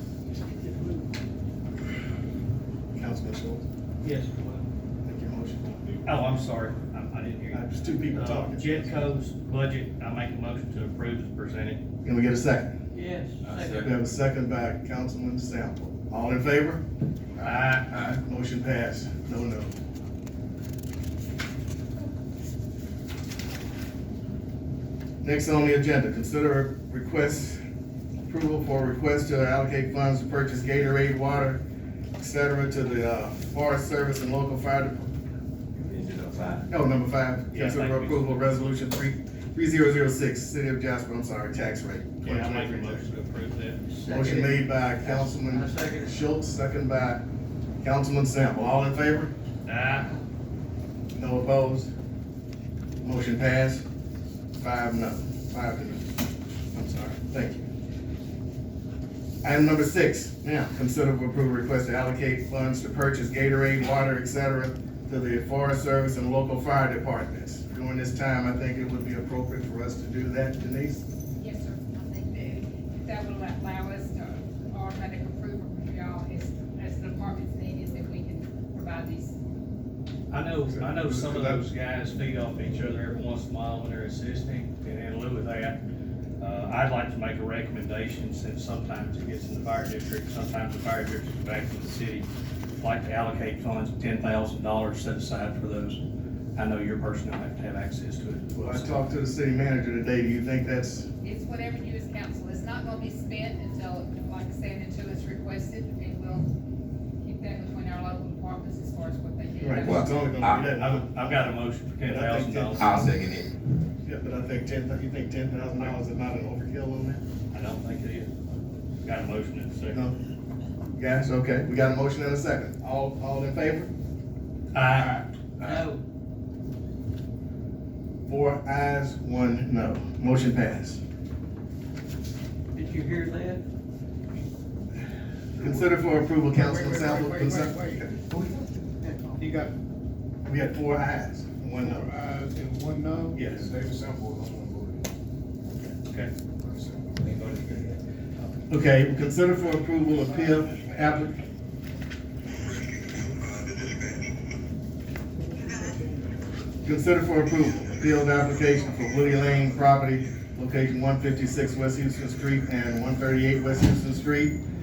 Councilman Schultz, Yes. make your motion. Oh, I'm sorry, I, I didn't hear Uh, you. There's two people Uh, talking. Jetco's budget, I make a motion to approve as presented. Can we get a second? Yes. We have a second by Councilman Sample. All in favor? Aye. Motion passed, no, no. Next on the agenda, consider request, approval for request to allocate funds to purchase Gatorade, water, et cetera, to the, uh, Forest Service and local fire department. No, number five, Yeah, consider thank you. approval of resolution three, three zero zero six, city of Jasper, I'm sorry, tax rate. Yeah, I make a 2023 tax motion to approve that. rate. Motion made by I second Councilman it. Schultz, second by Councilman Sample, all in favor? Aye. No opposed? Motion passed, five no, five to no. I'm sorry, thank you. Item number six, now, consider for approval request to allocate funds to purchase Gatorade, water, et cetera, to the Forest Service and local fire departments. During this time, I think it would be appropriate for us to do that, Denise. Yes, sir, I think that, that will allow us to automatic approval from y'all as, as the department's needed, that we can provide these. I know, I know some of those guys feed off each other every once in a while when they're assisting, and in lieu of that, uh, I'd like to make a recommendation, since sometimes it gets in the fire district, sometimes the fire district's back to the city, like to allocate funds, ten thousand dollars set aside for those. I know your personnel have to have access to it. Well, I talked to the city manager today, do you think that's, It's whatever you as council, it's not gonna be spent until, like I said, until it's requested, and we'll keep that between our local departments as far as what they do. right, That's- it's only gonna be that, I've, I've got a motion for ten thousand dollars. I I I'll second it. yeah, but I think ten, you think ten thousand dollars is not an overkill on that? don't think it is. Got a motion in a second. No. Guys, okay, we got a motion and a second. All, all in favor? Aye. No, Four ayes, one no. Motion passed. did you hear that? Consider for approval, Councilman Wait, wait, Sample. wait, wait, consent- wait, He got, We got four ayes, one one no. ayes and one no? Yes. David Sample is on one Okay. vote. Okay, consider for approval of PIP applic- Consider for approval, appealed application for Woody Lane property, location one fifty-six West Houston Street and one thirty-eight West Houston Street.